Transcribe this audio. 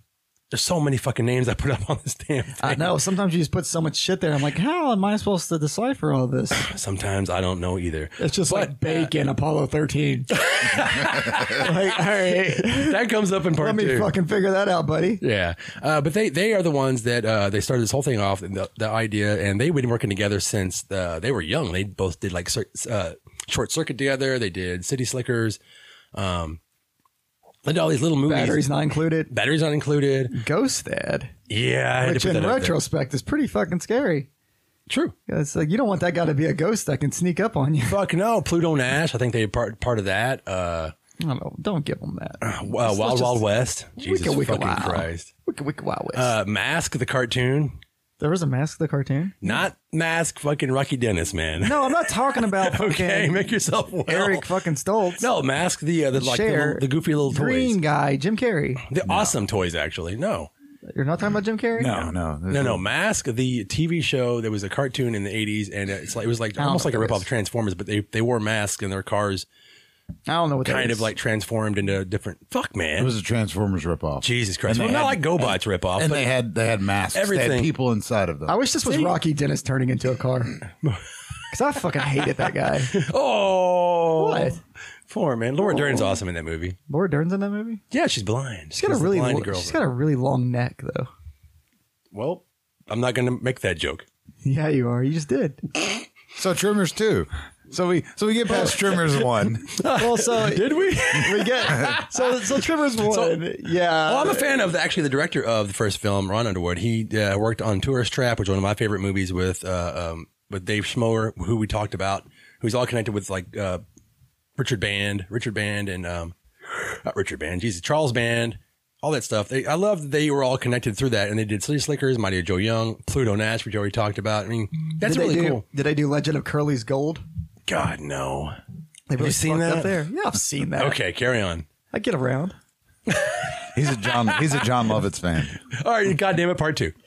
There's so many fucking names I put up on this damn thing. I know. Sometimes you just put so much shit there. I'm like, how am I supposed to decipher all this? Sometimes I don't know either. It's just like uh, bacon, Apollo 13. like, all right, that comes up in part let me two. fucking figure that out, buddy. Yeah, uh, but they they are the ones that uh, they started this whole thing off the, the idea, and they've been working together since uh, they were young. They both did like cir- uh, short circuit together. They did City Slickers. Um, they did all these little movies. Batteries not included. Batteries not included. Ghost dad, Yeah, I had which to put in that up there. retrospect is pretty fucking scary. True. Yeah, It's like you don't want that guy to be a ghost that can sneak up on you. Fuck no, Pluto Nash. I think they part part of that. Uh, I don't know. Don't give him that. uh, Wild just- Wild West. Jesus Wicca, wicca, fucking wow. Christ. Wicca, wicca, wow, West. Uh, Mask the cartoon, There was a mask the cartoon. not Mask. Fucking Rocky Dennis, man. No, I'm not talking about fucking Okay, make yourself well. Eric fucking Stoltz. No, mask the uh, the like the, Cher, little- the goofy little green toys. guy, Jim Carrey. The awesome toys, actually. No, You're not talking about Jim Carrey. no, Oh, no, no, no. Mask the TV show. There was a cartoon in the '80s, and it's like it was like don't almost know like a what rip it off is. Transformers, but they they wore masks and their cars I don't know what. that kind of is. like transformed into different. Fuck, It man. was a Transformers ripoff. Jesus Christ. And Well, they not like had- GoBots ripoff, And but they had they had masks. They Everything. had people inside of them. I wish this was Rocky Dennis turning into a car. Because I fucking hated that guy. oh, What? Poor man. Laura Dern's awesome in that movie. Laura Dern's in that movie. Yeah, she's blind. She's got a the really blind lo- girl. she's got a really long neck though. well, I'm not going to make that joke. Yeah, you are. You just did. so Trimmers too. So we so we get past Trimmers one. well, so Did we? we get so so Trimmer's one. yeah. Well, Oh, I'm a fan of the, actually the director of the first film, Ron Underwood. He uh, worked on Tourist Trap, which is one of my favorite movies with uh, um, with Dave Schmoer, who we talked about, who's all connected with like uh, Richard Band, Richard Band, and um, not Richard Band, Jesus, Charles Band, all that stuff. They, I love that they were all connected through that, and they did City Slickers, Mighty Joe Young, Pluto Nash, which we already talked about. I mean, Mm-hmm. that's did really they do, cool. Did I do Legend of Curly's Gold? God no. They really seen fucked that? up there. Yeah, I've seen that. Okay, carry on. I get around. He's a John he's a John Lovitz fan. All right, God damn it, part two.